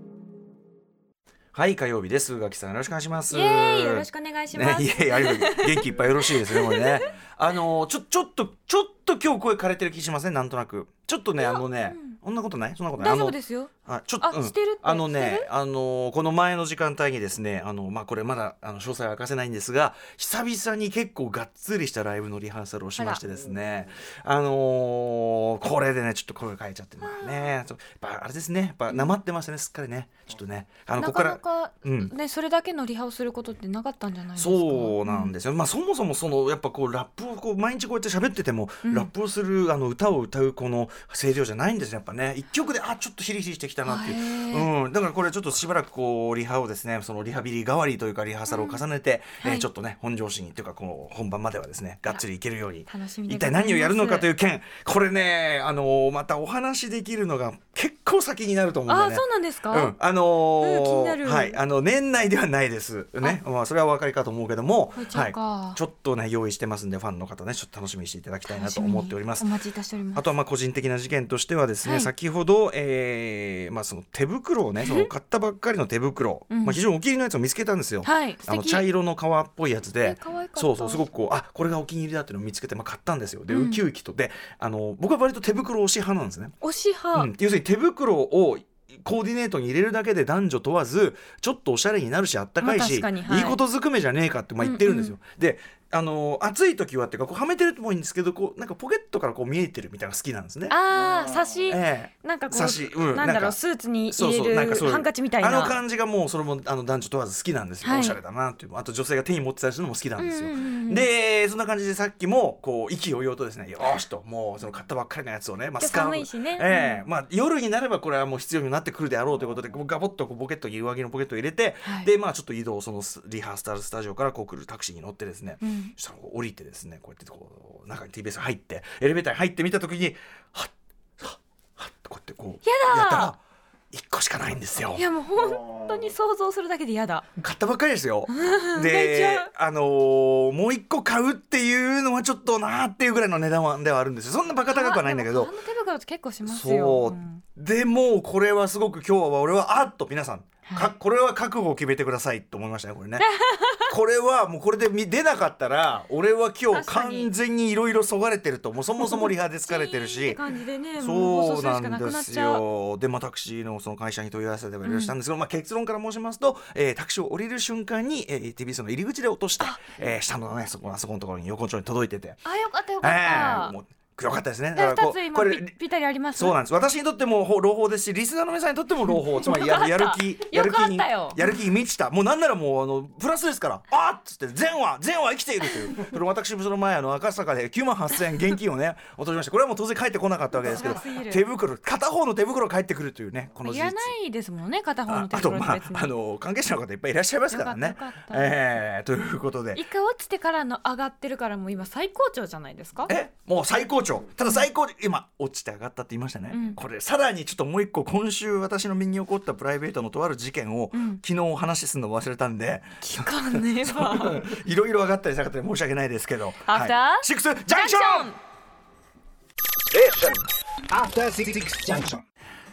はい、火曜日です。宇垣さん、よろしくお願いします。イエーイよろしくお願いします。ね、いえいえ、ありがとう元気いっぱいよろしいですね、これ ね。あの、ちょ、ちょっと、ちょっと今日声枯れてる気しません、なんとなく。ちょっとね、あのね、そんなことないそんなことない。大丈夫す。ですよ。あちょっとあうんしてるってあのしてねるあのこの前の時間帯にですねあのまあこれまだあの詳細は明かせないんですが久々に結構がっつりしたライブのリハーサルをしましてですねあのーこれでねちょっと声が変えちゃってまあねそうやっぱあれですねやっぱなまってましたねすっかりねちょっとねあのなここかからなか、うんねそれだけのリハをすることってなかったんじゃないですか。そうなんですよ、まあそもそもそのやっぱこうラップをこう毎日こうやって喋ってても、ラップをするあの歌を歌うこの声量じゃないんですねやっぱね一曲であちょっとヒリヒリしてきたなってあいへう、うん、だからこれちょっとしばらくこうリハをですねそのリハビリ代わりというかリハーサルを重ねて、うんはえーいちょっとね本上司にというかこう本番まではですねがっつりいけるように楽しみで一ご体ざいます何をやるのかという件これねあのーまたお話しできるのが結構先になると思うんだあよあね。そうなんですか。うん、あのーうん気になるはい、あの年内ではないですね。まあそれはお分かりかと思うけども、これちゃはうい、かちょっとね用意してますんでファンの方ねちょっと楽しみにしていただきたいなと思っておりますお。待ちいたしております。あとはまあ個人的な事件としてはですね、はい先ほど、えーまあ、その手袋をねその買ったばっかりの手袋、うんまあ、非常にお気に入りのやつを見つけたんですよ。はい素あの敵。茶色の革っぽいやつでえ、可愛かったそうそうすごくこうあこれがお気に入りだっていうのを見つけて、まあ、買ったんですよでうんウキウキとであの僕は割と手袋推し派なんですね。推し派、うん、要するに手袋をコーディネートに入れるだけで男女問わずちょっとおしゃれになるしあったかいまあし、確かにいはいいことずくめじゃねえかって、まあ、言ってるんですよ。であの暑い時はっていうかこうはめてるともいいんですけどこうなんかポケットからこう見えてるみたいなのが好きなんですね。ああ差し、ええなんかこ差しう、うんなんだなろんかうスーツにそう入そうれるなんかそういうハンカチみたいな。あの感じがもうそれもあの男女問わず好きなんですよ、はいおしゃれだなっていうあと女性が手に持ってたりするのも好きなんですよ、うんうんうんうんでそんな感じでさっきもこう意気揚々とですねよーしともうその買ったばっかりのやつをね、まあ、今日スカーフ寒いしねええうまあ、夜になればこれはもう必要になってくるであろうということでこうガボッとこうポケットに上着のポケットを入れて、はいでまあちょっと移動そのスリハーサルスタジオからこう来るタクシーに乗ってですね、うんそしたらこう降りてですねこうやってこう中に TBS 入ってエレベーターに入ってみた時にはっはっはっとこうやってこうやだーったら1個しかないんですよい。やもう本当に想像するだけで嫌だ。買ったばっかりです よ。泣いちでゃう、あのーもう1個買うっていうのはちょっとなーっていうぐらいの値段はではあるんですよ。そんなバカ高くはないんだけどあ。の手袋って結構しますよ。そう、んでもこれはすごく今日は俺はあっと皆さん、はかこれは覚悟を決めてくださいと思いましたねこれね これはもうこれで見出なかったら俺は今日確かに完全にいろいろそがれてるともうそもそもリハで疲れてる チーンっして感じでね、もうそ放送うするなしかなんくでなっすちゃう。よでまあタクシーのその会社に問い合わせてもいろいろしたんですけど、まあ、結論から申しますと、えータクシーを降りる瞬間に、えー、TBS の入り口で落として、えー下のねそこあそこのところに横丁に届いてて、あ、よかったよえかった。ー、もうよかったですねだだかからら二こつう今こぴれぴったりあります。そうなんです私にとってもほ朗報ですしリスナーの皆さんにとっても朗 報つまりややる気やる気によかったよやる気に満ちたもうなんならもうあのプラスですからあっつって善は善は生きているというそれ私もその前あの赤坂で9万8000円現金をね落としましたこれはもう当然帰ってこなかったわけですけどうわすぎる手袋片方の手袋返ってくるというねこのい事実らないですもんね、片方あの手あと袋ってまあ別に。あの関係者の方いっぱいいらっしゃいますからねよかったよかったええということで一回落ちてからの上がってるからもう今最高潮じゃないですか。えもう最高潮ただ最高今落ちて上がったって言いましたね、うんこれさらにちょっともう一個今週私の身に起こったプライベートのとある事件を、うん昨日お話しするの忘れたんで聞かねえわ。 いろいろ上がったり下がったり申し訳ないですけどアフターはい、シックスジャンクション After Six Junction.